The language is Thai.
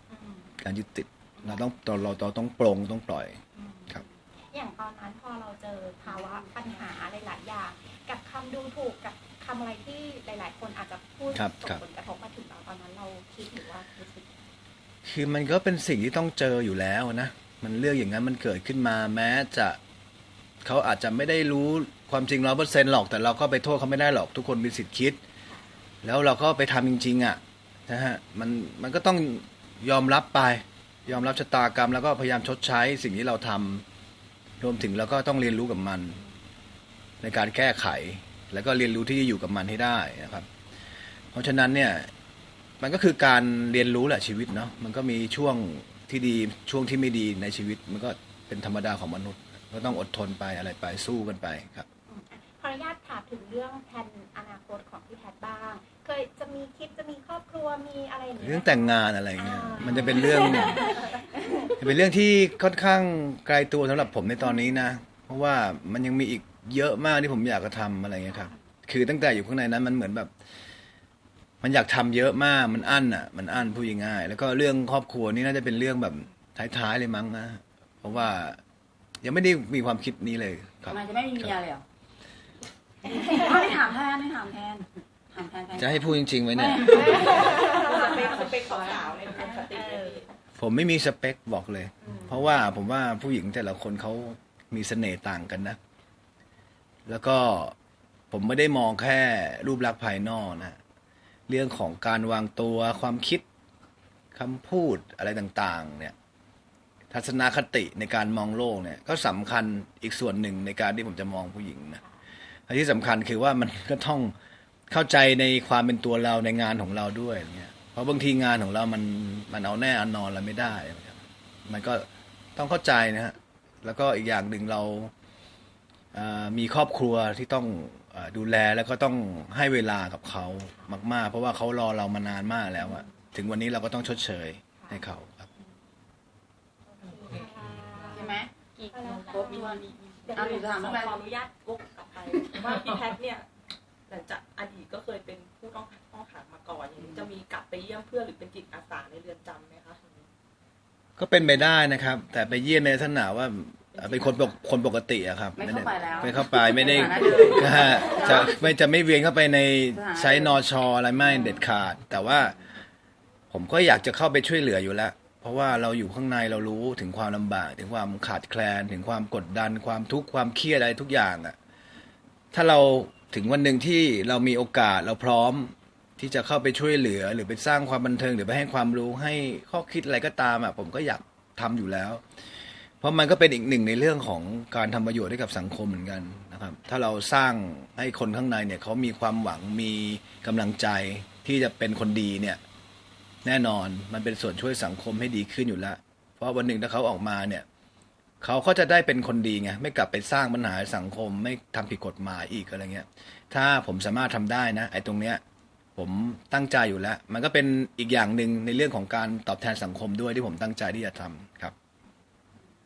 การยึดติด เราต้องเราเราต้องปลงต้องปล่อยอย่างตอนอนนั้นพอเราเจอภาวะปัญหาหลายๆอย่างกับคำดูถูกกับคำอะไรที่หลาย ๆ คนอาจจะพูดครับส่งครับผลกระทบมาถึงเราตอนนั้นเราคิดหรือว่ารู้สึก คือมันก็เป็นสิ่งที่ต้องเจออยู่แล้วนะ มันเรื่องอย่างนั้นมันเกิดขึ้นมาแม้จะเขาอาจจะไม่ได้รู้ความจริงร้อเปอร์เซ็นหรอกแต่เราก็ไปโทษเขาไม่ได้หรอกทุกคนมีสิทธิ์คิด แล้วเราก็ไปทำจริง ๆ อะนะฮะมันมันก็ต้องยอมรับไป ยอมรับชะตากรรม แล้วก็พยายามชดใช้สิ่งที่เราทำรวมถึงแล้วก็ต้องเรียนรู้กับมัน ในการแก้ไข แล้วก็เรียนรู้ที่จะอยู่กับมันให้ได้นะครับ เพราะฉะนั้นเนี่ย มันก็คือการเรียนรู้แหละชีวิตเนาะมันก็มีช่วงที่ดีช่วงที่ไม่ดีในชีวิต มันก็เป็นธรรมดาของมนุษย์ ก็ต้องอดทนไปอะไรไปสู้กันไปครับขออนุญาตถามถึงเรื่องแผนอนาคตของพี่แพทย์บ้าง เคยจะมีคิดจะมีครอบครัวมีอะไรอย่างเงี้ยเรื่องแต่งงานอะไรเงี้ยอ่ามัมันจะเป็นเรื่องจะเป็นเรื่องที่ค่อนข้างไกลตัวสำหรับผมในตอนนี้นะ เพราะว่ามันยังมีอีกเยอะมากที่ผมอยากจะทำอะไรเงี้ยครับ คือตั้งแต่อยู่ข้างในนั้นมันเหมือนแบบ มันอยากทำเยอะมากมันอั้นอะ มันอั้นพูดง่ายๆแล้วก็เรื่องครอบครัวนี่น่าจะเป็นเรื่องแบบท้ายๆเลยมั้งนะเพราะว่ายังไม่ได้มีความคิดนี้เลย ครับทำไมจะไม่มีเมียเลยเหรอไม่ถามแทนไม่ถามแทนถามแทนแฟนจะให้พูดจริงๆไหมเนี่ยสเปคสเปคของสาวในปกติเนี่ยพี่ผมไม่มีสเปคบอกเลย เพราะว่าผมว่าผู้หญิงแต่ละคนเขามีเสน่ห์ต่างกันนะ แล้วก็ผมไม่ได้มองแค่รูปลักษณ์ภายนอกนะ เรื่องของการวางตัวความคิดคำพูดอะไรต่างๆ เนี่ย ทัศนคติในการมองโลกเนี่ย ก็สำคัญอีกส่วนหนึ่งในการที่ผมจะมองผู้หญิงนะที่สำคัญคือว่ามันก็ต้องเข้าใจในความเป็นตัวเราในงานของเราด้วยอย่างเงี้ยเพราะบางทีงานของเรามันมันเอาแน่เอานอนเราไม่ได้ มันก็ต้องเข้าใจนะฮะแล้วก็อีกอย่างหนึ่งเราเอ่อมีครอบครัวที่ต้อง ดูแลแล้วก็ต้องให้เวลากับเขามาก ๆ เพราะว่าเขารอเรามานานมากแล้วอะถึงวันนี้เราก็ต้องชดเชยให้เขาครับใช่ไหมกี่ครบถ้วนเดี๋ยวเอาหนูจะถามขอว่าแฟนขออนุญาตวกกลับไปว่าพี่แพทย์เนี่ยหลังจากอดีตก็เคยเป็นผู้ต้องต้องขังมาก่อนอย่างนี้จะมีกลับไปเยี่ยมเพื่อนหรือเป็นจิตอาสาในเรือนจำไหมคะก็เป็นไปได้นะครับ แต่ไปเยี่ยมในลักษณะว่า เอ่อเป็นคนปกคนปกติอะครับ ไม่เข้าไปแล้วไม่เข้าไปไม่ได้สถานะเดิมก็จะไม่จะไม่เวียนเข้าไปในใช้นอชออะไรไม่เด็ดขาด แต่ว่า ผมก็อยากจะเข้าไปช่วยเหลืออยู่แล้ว เพราะว่าเราอยู่ข้างในเรารู้ถึงความลำบาก ถึงความขาดแคลน ถึงความกดดัน ความทุกข์ความเครียดอะไรทุกอย่างอะถ้าเราถึงวันหนึ่งที่เรามีโอกาสเราพร้อมที่จะเข้าไปช่วยเหลือ หรือไปสร้างความบันเทิงหรือไปให้ความรู้ให้ข้อคิดอะไรก็ตามอะผมก็อยากทำอยู่แล้วเพ ราะมันก็เป็นอีกหนึ่งในเรื่องของการทำประโยชน์ให้กับสังคมเหมือนกันนะครับ ถ้าเราสร้างให้คนข้างในเนี่ยเขามีความหวังมีกำลังใจที่จะเป็นคนดีเนี่ย แน่นอนมันเป็นส่วนช่วยสังคมให้ดีขึ้นอยู่แล้ว เพราะวันหนึ่งถ้าเขาออกมาเนี่ยเขาก็จะได้เป็นคนดีไงไม่กลับไปสร้างปัญหาสังคมไม่ทำผิดกฎหมายอีกอะไรเงี้ย ถ้าผมสามารถทำได้นะไอ้ตรงเนี้ยผมตั้งใจอยู่แล้ว มันก็เป็นอีกอย่างหนึ่งในเรื่องของการตอบแทนสังคมด้วยที่ผมตั้งใจที่จะทำครับ